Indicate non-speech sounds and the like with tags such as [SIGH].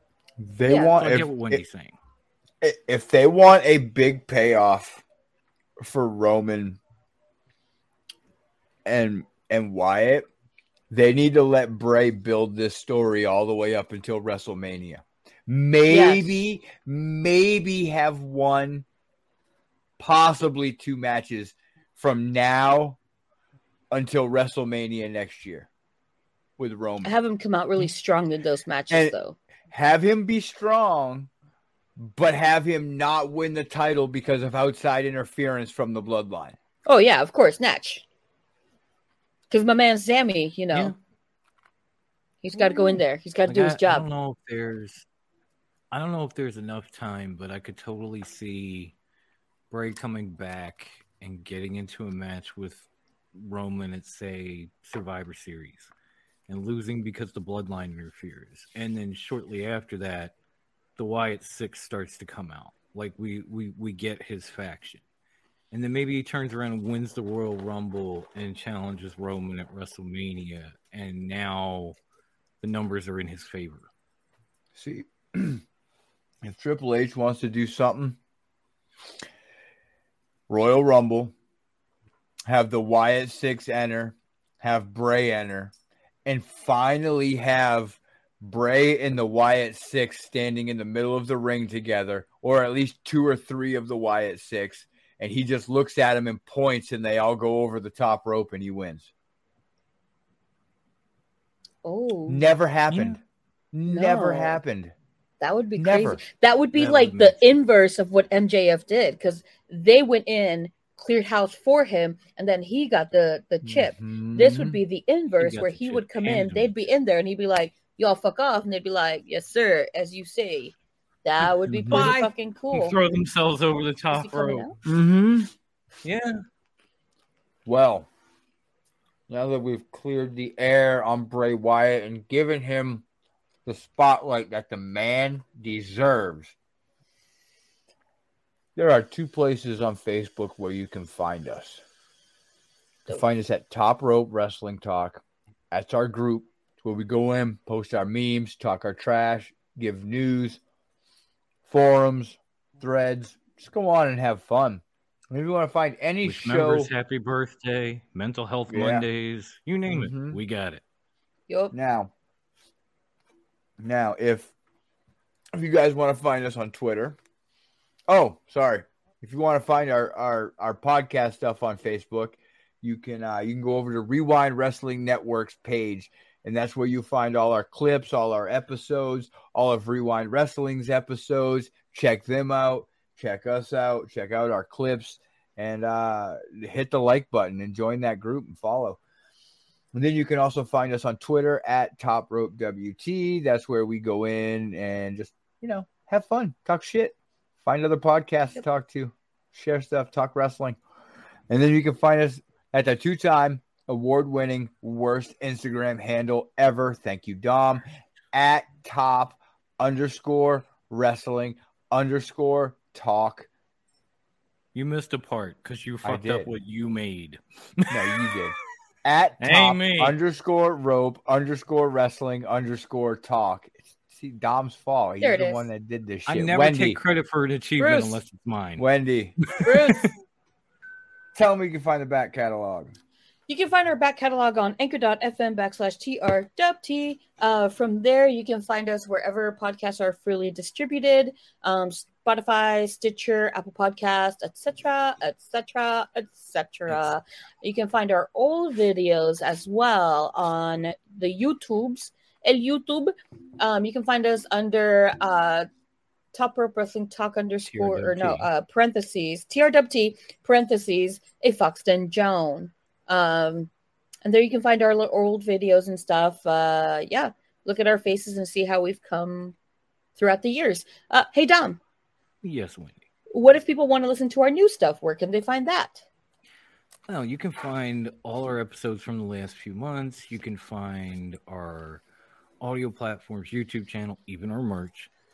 They Yeah. want So I if, get what Wendy's saying. if if they want a big payoff for Roman and and Wyatt, they need to let Bray build this story all the way up until WrestleMania. Maybe, maybe have one, possibly two matches from now until WrestleMania next year with Roman. have him come out really strong in those matches And- though. have him be strong, but have him not win the title because of outside interference from the bloodline. Oh yeah, of course, Natch. Because my man Sami, you know, Yeah. he's got to go in there. He's got to Like, do I, his I job. don't know if there's, I don't know if there's enough time, but I could totally see Bray coming back and getting into a match with Roman at say Survivor Series, and losing because the Bloodline interferes, and then shortly after that, the Wyatt Six starts to come out. Like we we we get his faction. And then maybe he turns around and wins the Royal Rumble and challenges Roman at WrestleMania. And now the numbers are in his favor. See, [CLEARS THROAT] if Triple H wants to do something, Royal Rumble, have the Wyatt Six enter, have Bray enter, and finally have Bray and the Wyatt Six standing in the middle of the ring together, or at least two or three of the Wyatt Six, and he just looks at him and points, and they all go over the top rope, and he wins. Oh, Never happened. Never No. happened. That would be Never. crazy. That would be That like would the inverse of what MJF did because they went in, cleared house for him, and then he got the the chip. This would Mhm. be the inverse got where the he chip, would come in, they'd be in there, and he'd be like, "Y'all fuck off," and they'd be like, "Yes, sir," as you say. That would be pretty Bye. fucking cool. Throw themselves over the top coming rope. out? Mhm. Yeah. Well, now that we've cleared the air on Bray Wyatt and given him the spotlight that the man deserves, there are two places on Facebook where you can find us. Dope. Find us at Top Rope Wrestling Talk. That's our group. It's where we go in, post our memes, talk our trash, give news, forums, threads. Just go on and have fun. If you want to find any Wish show, members happy birthday, mental health Yeah. Mondays, you name Mhm. it. We got it. Yup. Now, now if if you guys want to find us on Twitter, oh, sorry, if you want to find our our our podcast stuff on Facebook, you can uh, you can go over to Rewind Wrestling Network's page, and that's where you find all our clips, all our episodes, all of Rewind Wrestling's episodes. Check them out. Check us out. Check out our clips, and uh, hit the like button and join that group and follow. And then you can also find us on Twitter at Top Rope WT. That's where we go in and just, you know, have fun, talk shit, find other podcasts to talk to, share stuff, talk wrestling. And then you can find us at the two time award winning worst Instagram handle ever. Thank you, Dom, at top underscore wrestling underscore talk. You missed a part because you fucked up what you made. No, you did. [LAUGHS] At Ain't top me. underscore rope underscore wrestling underscore talk. See, Dom's fault. He's There it the is. one that did this shit. I shit. never Wendy, take credit for an achievement Bruce. unless it's mine. Wendy, Bruce. [LAUGHS] tell me you can find the back catalog. You can find our back catalog on anchor.fm backslash TRWT. Uh, from there, you can find us wherever podcasts are freely distributed um, Spotify, Stitcher, Apple Podcast, etc., etc., etc. You can find our old videos as well on the YouTubes. El YouTube. Um, you can find us under uh, Top Rope Wrestling Talk underscore or no uh, parentheses TRWT parentheses a Foxton Joan. Um, and there you can find our old videos and stuff. Uh, yeah, look at our faces and see how we've come throughout the years. Uh, hey Dom, Yes, Wendy. what if people want to listen to our new stuff? Where can they find that? Well, you can find all our episodes from the last few months. You can find our audio platforms, YouTube channel, even our merch.